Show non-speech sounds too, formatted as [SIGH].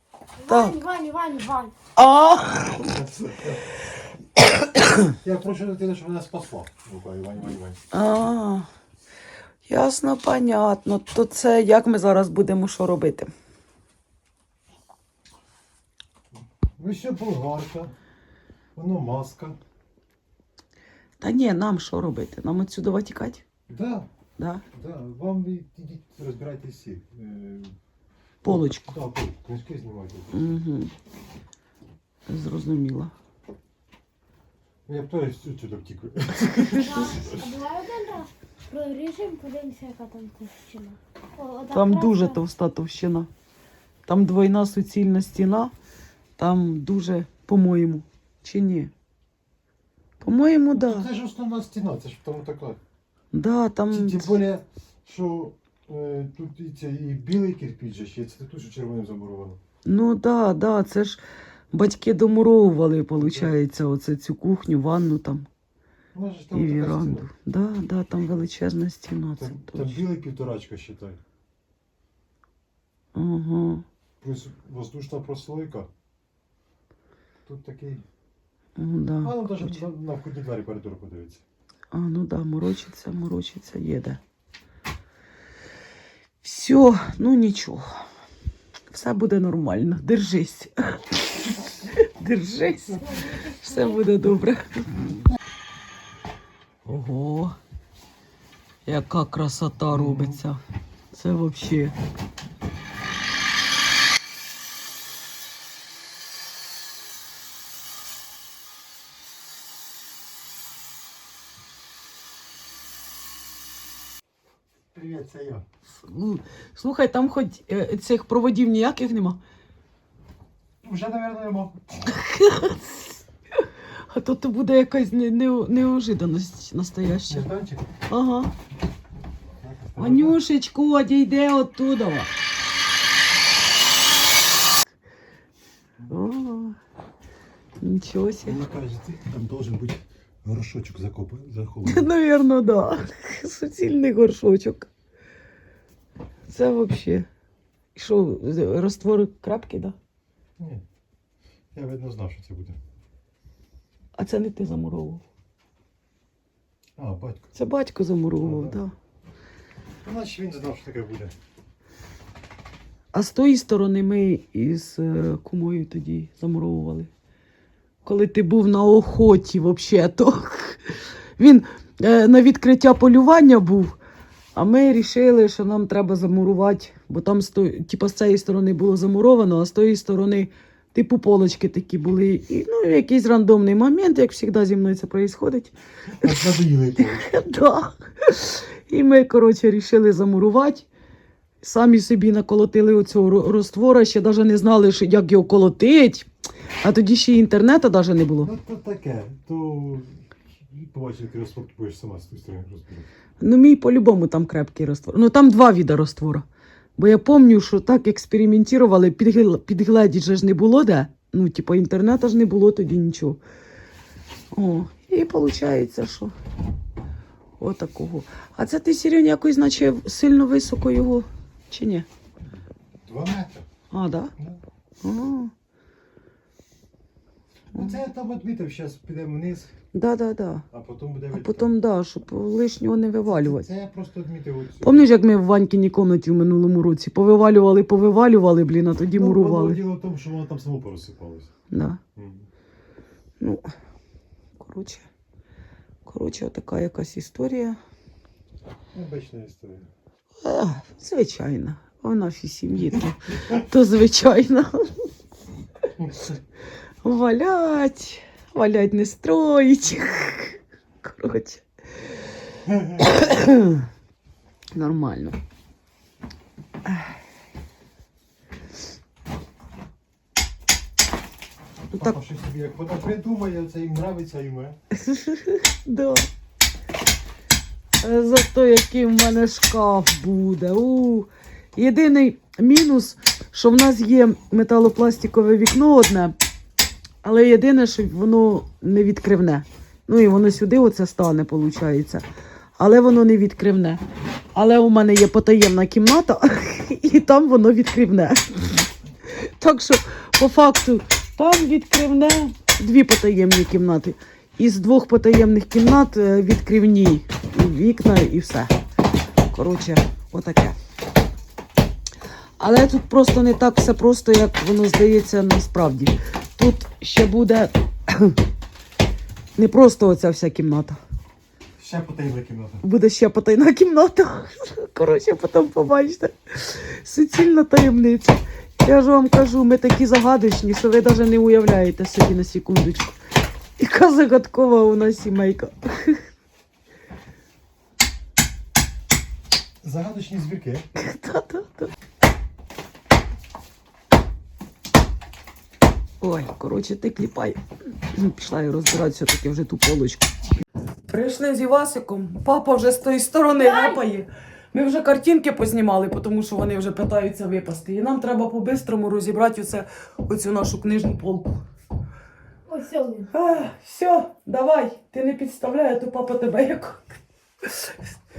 Так. Вань, Вань, Вань, Вань. А! Я прошу дитину, щоб мене спасла. А, ясно, понятно. То це як ми зараз будемо що робити? Ну ще болгарка. Воно маска. Та ні, нам що робити? Нам отсюди тікати? Да, Да? да. Вам і- ідіть розбирайте всі. Е, Полочку. Да. Книжки знімайте. Угу. Зрозуміло. Ну, Я б теж сюди втік. А давай один раз проріжемо, подивимося, яка там товщина. О, отак Там раз, дуже так. товста товщина. Там двойна суцільна стіна. Там дуже, по-моєму. Чи ні? По-моєму, да. Це ж основна стіна, це ж тому така. Да, там... Тим тим більше, що е, тут і, це, і білий кирпіч же ще, це тут, що червоним замуровано. Ну да, да, це ж батьки домуровували, виходить, оце цю кухню, ванну там Вона ж і там така віранду. стіна. Да, да, там величезна стіна. Це Там, там точно. білий півторачка, считай. Ага. Плюс воздушна прослойка. Тут такий. Ну, да. А ну навіть на, на входні двері коридору подивиться. А, ну да, морочиться, морочиться, їде. Все, ну нічого. Все буде нормально. Держись. Держись. Все буде добре. Ого. Яка красота робиться. Це взагалі. Привіт, це я. Слухай, там хоч е, цих проводів ніяких нема. Уже, мабуть, нема. А то то буде якась не, не, неожиданність настояща. Нежданчик. Ага. Ванюшечку, одійде оттуда. О, нічого себе. Вона каже, ти там должен бути горшочок закопаний, захований. [LAUGHS] Навірно, да. Суцільний горшочок. Це взагалі. Що, з- розтвор крапки, да? Ні. Я видно знав, що це буде. А це не ти замуровував. А, батько. Це батько замуровував, так. Да. Значить він знав, що таке буде. А з тої сторони ми із е, кумою тоді замуровували. Коли ти був на охоті, взагалі-то. [LAUGHS] Він е, на відкриття полювання був, а ми вирішили, що нам треба замурувати, бо там з, типу, з цієї сторони було замуровано, а з тої сторони, типу, полочки такі були. І ну, якийсь рандомний момент, як завжди зі мною це відбувається. [LAUGHS] Да. І ми, коротше, вирішили замурувати. Самі собі наколотили оцього ро- роствора, ще навіть не знали, як його колотить. А тоді ще й інтернету навіть не було. Ну то таке, то побачив, який розпорт будеш сама з тої сторони розбирати. Ну, мій по-любому там крепкий роствор. Ну там два віда роствора. Бо я пам'ятаю, що так експериментували, підгл- підгледіть же ж не було де. Ну, типу, інтернету ж не було тоді нічого. О, і виходить, що отакого. А це ти, Сірень, якось, наче сильно високо його, чи ні? Два метри. А, да? Ну. Ну це я там відмітив, зараз підемо вниз, да, да, да. а потім буде А потім, да, щоб лишнього не вивалювати. Це я просто відмітив оцю. Пам'ятаєш, як ми в Ванькіній комнаті в минулому році повивалювали, повивалювали, блін, а тоді Ну, воно мурували. Діло в тому, що воно там само порозсипалося. Да. Мгм. Ну, коротше, коротше, отака якась історія. Обична історія. А, звичайно. В нашій сім'ї то, то звичайно. [LAUGHS] Валять, валять не строїть. Коротше. Нормально. Ну, Так, Папа щось собі як вона придумає, це їм нравиться їм. [LAUGHS] е. да. Зато який в мене шкаф буде. У. Єдиний мінус, що в нас є металопластикове вікно одне, але єдине, що воно не відкривне. Ну і воно сюди оце стане, виходить. Але воно не відкривне. Але у мене є потаємна кімната, [LAUGHS] і там воно відкривне. [LAUGHS] Так що, по факту, там відкривне дві потаємні кімнати. Із двох потаємних кімнат е, відкривні вікна і все. Коротше, отаке. Але тут просто не так все просто, як воно здається насправді. Тут ще буде не просто оця вся кімната. Ще потаємна кімната. Буде ще потайна кімната. Коротше, потім побачите. Суцільна таємниця. Я ж вам кажу, ми такі загадочні, що ви навіть не уявляєте собі на секундочку. Яка загадкова у нас сімейка. Загадочні звірки. Та-та-та. Ой, коротше, ти кліпай. Ну, Пішла я розбиратися таки вже ту полочку. Прийшли з Івасиком. Папа вже з тої сторони гапає. Ми вже картинки познімали, тому що вони вже питаються випасти. І нам треба по-бистрому розібрати оце, оцю нашу книжну полку. Ось він. А, все, давай, ти не підставляй, а то папа тебе як.